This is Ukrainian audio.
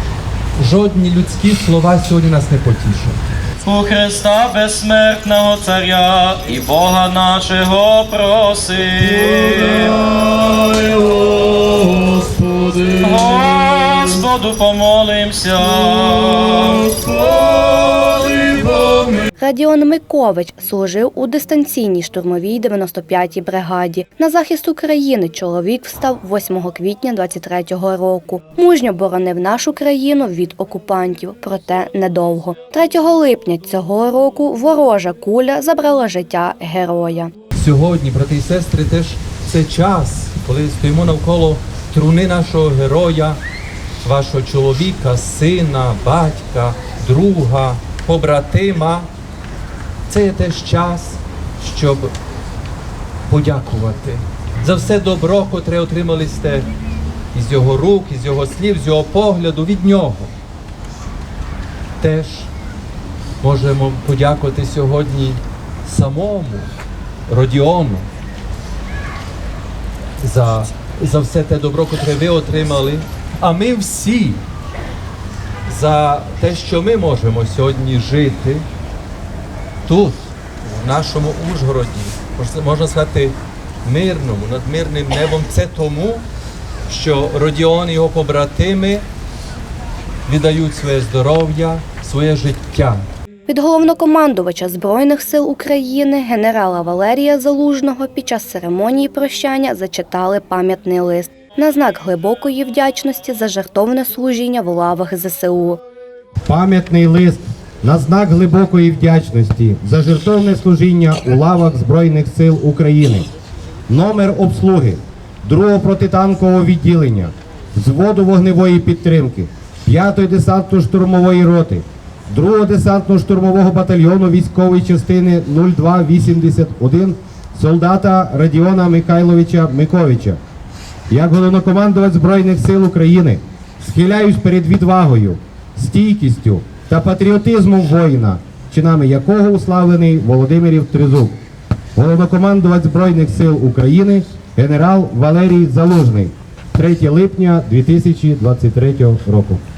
Жодні людські слова сьогодні нас не потішать. У Христа безсмертного царя і Бога нашого просим. Господу помолимся. Радіон Микович служив у дистанційній штурмовій 95-й бригаді. На захист України чоловік встав 8 квітня 23-го року. Мужньо боронив нашу країну від окупантів, проте недовго. 3 липня цього року ворожа куля забрала життя героя. Сьогодні, брати і сестри, теж це час, коли стоїмо навколо труни нашого героя, вашого чоловіка, сина, батька, друга, побратима. Це є теж час, щоб подякувати за все добро, котре отримали сте із його рук, із його слів, з його погляду, від нього. Теж можемо подякувати сьогодні самому Родіону за, за все те добро, котре ви отримали. А ми всі за те, що ми можемо сьогодні жити тут, в нашому Ужгороді, можна- сказати, мирному, над мирним небом. Це тому, що Родіон і його побратими віддають своє здоров'я, своє життя. Від головнокомандувача Збройних сил України генерала Валерія Залужного під час церемонії прощання зачитали пам'ятний лист на знак глибокої вдячності за жертовне служіння в лавах ЗСУ. Пам'ятний лист на знак глибокої вдячності за жертовне служіння у лавах Збройних сил України. Номер обслуги 2 протитанкового відділення, взводу вогневої підтримки, 5-ї десантно-штурмової роти, 2-го десантно-штурмового батальйону військової частини 0281 солдата Радіона Михайловича Миковича. Як головнокомандувач Збройних сил України схиляюсь перед відвагою, стійкістю та патріотизму воїна, чинами якого уславлений Володимирів Тризуб, головнокомандувач Збройних сил України, генерал Валерій Залужний, 3 липня 2023 року.